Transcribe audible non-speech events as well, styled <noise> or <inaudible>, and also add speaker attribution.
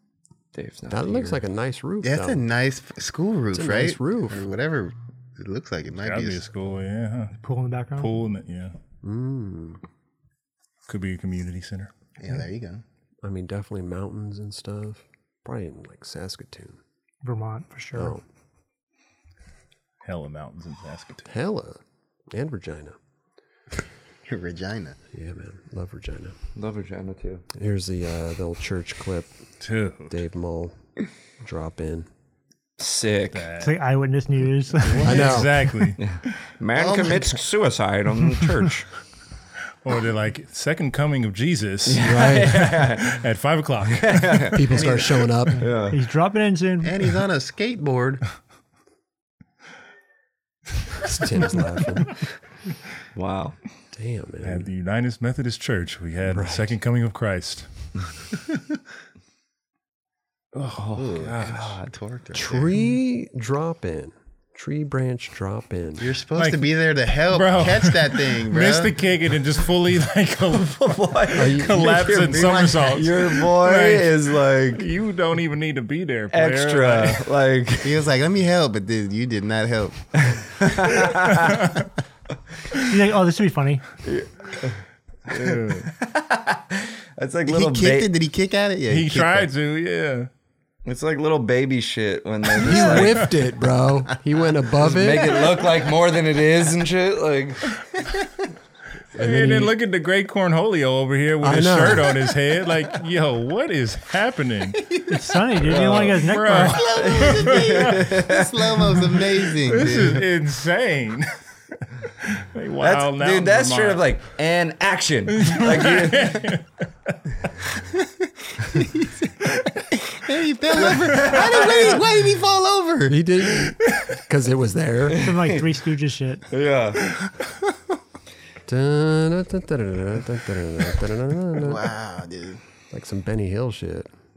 Speaker 1: Dave's not
Speaker 2: that looks like a nice roof.
Speaker 3: That's
Speaker 2: though.
Speaker 3: a nice school roof,
Speaker 2: a
Speaker 3: right?
Speaker 2: nice roof.
Speaker 3: or whatever it looks like. It might
Speaker 4: That'd
Speaker 3: be.
Speaker 4: be
Speaker 3: a-
Speaker 4: a school, yeah. Huh?
Speaker 5: Pool in the background.
Speaker 4: Pool and that- yeah. Could be a community center.
Speaker 3: yeah, there you go. <laughs>
Speaker 2: I mean, definitely mountains and stuff. Probably in like Saskatoon.
Speaker 5: Vermont, for sure.
Speaker 2: Oh,
Speaker 4: Hella mountains in Saskatoon.
Speaker 2: hella, and Regina.
Speaker 3: Regina.
Speaker 2: Yeah, man, love Regina.
Speaker 1: love vagina too.
Speaker 2: Here's the uh, the old church clip.
Speaker 4: Dude.
Speaker 2: Dave Mull drop in.
Speaker 1: Sick.
Speaker 5: It's like eyewitness news.
Speaker 2: I know.
Speaker 4: Exactly.
Speaker 1: Man commits suicide on the church.
Speaker 4: or they're like second coming of Jesus
Speaker 2: Right?
Speaker 4: <laughs> at five o'clock.
Speaker 2: People start showing up.
Speaker 5: <laughs> He's dropping in soon.
Speaker 3: And he's on a skateboard.
Speaker 2: Tim's
Speaker 3: <laughs>
Speaker 2: laughing.
Speaker 1: Wow.
Speaker 2: Damn,
Speaker 4: At
Speaker 2: man.
Speaker 4: the United Methodist Church, we had the second coming of Christ.
Speaker 3: Oh, God. Torque.
Speaker 2: Tree drop in. Tree branch drop in.
Speaker 3: You're supposed
Speaker 4: Like-
Speaker 3: to be there to help
Speaker 4: Bro.
Speaker 3: catch that
Speaker 4: <laughs>
Speaker 3: thing, bro.
Speaker 4: Miss
Speaker 3: <laughs>
Speaker 4: the kick and then just fully <laughs> like
Speaker 6: <laughs>
Speaker 1: you-
Speaker 4: collapse in somersaults.
Speaker 1: Your boy
Speaker 4: Like-
Speaker 1: is like
Speaker 4: you don't even need to be there. player.
Speaker 1: extra. <laughs>
Speaker 4: Like,
Speaker 1: Like
Speaker 3: He was like, "Let me help," but dude, you did not help.
Speaker 5: He's like, oh, this would be funny.
Speaker 1: it's like
Speaker 3: He
Speaker 1: little
Speaker 3: kicked
Speaker 1: ba-
Speaker 3: it. Did he kick at it? Yeah,
Speaker 4: he
Speaker 3: kicked
Speaker 4: tried
Speaker 3: it.
Speaker 4: to, yeah.
Speaker 1: it's like little baby shit when they
Speaker 2: He
Speaker 1: just like
Speaker 2: whiffed it, bro. He went above
Speaker 1: make
Speaker 2: it.
Speaker 1: it look like more than it is and shit. Like
Speaker 4: And then, look at the great cornholio over here with
Speaker 2: I
Speaker 4: his
Speaker 2: know.
Speaker 4: shirt on his head. Like, yo, what is happening?
Speaker 5: It's sunny, dude. You don't want to get his neck
Speaker 4: Bro.
Speaker 5: broke.
Speaker 3: This slow mo's amazing.
Speaker 4: This
Speaker 3: dude.
Speaker 4: is insane. <laughs> Like,
Speaker 1: that's
Speaker 4: Wild Mountain,
Speaker 1: dude, that's straight up like
Speaker 4: Vermont.
Speaker 1: and action. Like you,
Speaker 3: Hey, he fell over. How did, why, did, why did he fall over?
Speaker 2: He did because it was <laughs> there.
Speaker 5: Some like Three Stooges shit.
Speaker 1: <laughs> yeah.
Speaker 3: Wow, dude.
Speaker 2: Like some Benny Hill shit.